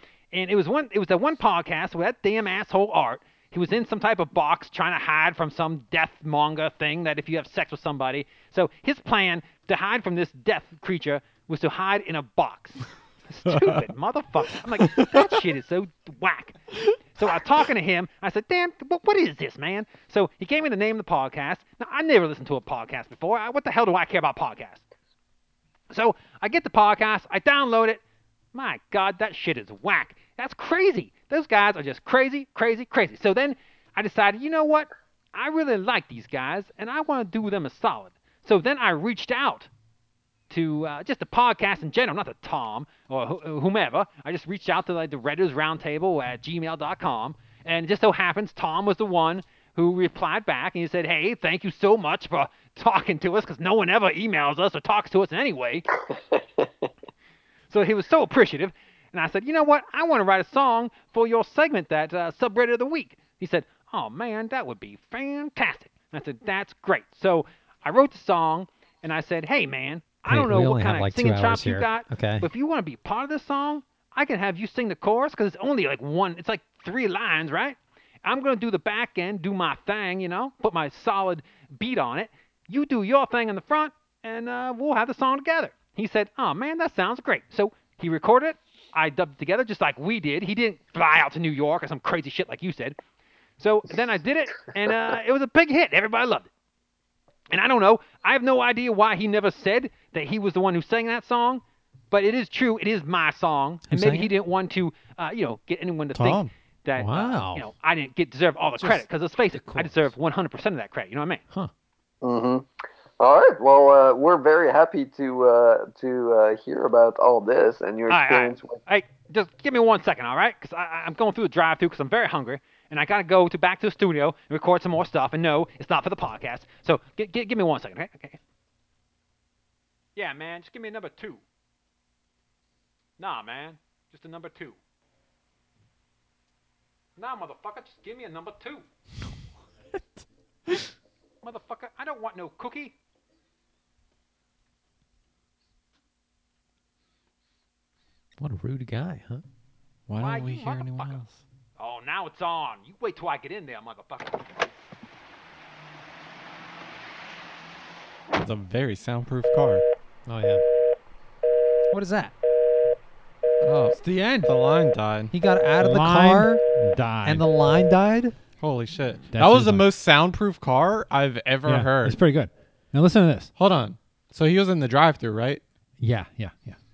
And it was one it was that one podcast where that damn asshole Art he was in some type of box trying to hide from some death monger thing that if you have sex with somebody. So his plan to hide from this death creature was to hide in a box. Stupid motherfucker. I'm like, that shit is so whack. So I'm talking to him. I said, Dan, what, what is this, man? So he gave me the name of the podcast. Now, I never listened to a podcast before. I, what the hell do I care about podcasts? So I get the podcast, I download it. My God, that shit is whack. That's crazy. Those guys are just crazy, crazy, crazy. So then I decided, you know what? I really like these guys and I want to do them a solid. So then I reached out to uh, just the podcast in general, not to Tom or wh- whomever. I just reached out to like the Redditors Roundtable at gmail.com, and it just so happens Tom was the one who replied back and he said, "Hey, thank you so much for talking to us, because no one ever emails us or talks to us in any way." so he was so appreciative, and I said, "You know what? I want to write a song for your segment that uh, subreddit of the week." He said, "Oh man, that would be fantastic." And I said, "That's great." So I wrote the song, and I said, "Hey man." I Hey, don't know we what only have, kind of like, two singing hours chops you here. got, Okay. but if you want to be part of this song, I can have you sing the chorus because it's only like one. It's like three lines, right? I'm gonna do the back end, do my thing, you know, put my solid beat on it. You do your thing in the front, and uh, we'll have the song together. He said, "Oh man, that sounds great." So he recorded it. I dubbed it together just like we did. He didn't fly out to New York or some crazy shit like you said. So then I did it, and uh, it was a big hit. Everybody loved it. And I don't know. I have no idea why he never said that he was the one who sang that song, but it is true. It is my song, and maybe sang he it? didn't want to, uh, you know, get anyone to Tom. think that uh, Wow. you know I didn't get deserve all the credit because let's face it, I chorus. deserve 100% of that credit. You know what I mean? Mm-hmm. All right. Well, uh, we're very happy to uh, to uh, hear about all this and your All right, all right. experience with. Hey, just give me one second, all right? Because I'm going through the drive-through because I'm very hungry, and I gotta go to back to the studio and record some more stuff. And no, it's not for the podcast. So g- g- give me one second, okay? okay? Yeah, man, just give me a number two. Nah, man, just a number two. Nah, motherfucker, just give me a number two. motherfucker, I don't want no cookie. What a rude guy, huh? Why, Why, don't we you hear anyone motherfucker. else? Oh, now it's on. You wait till I get in there, motherfucker. It's a very soundproof car. Oh yeah. What is that? Oh, it's the end. The line died. He got out of the Line car died. and the line died. Holy shit. That's that was his the line. most soundproof car I've ever yeah, heard. It's pretty good. Now listen to this. Hold on. So he was in the drive-through, right? Yeah, yeah, yeah.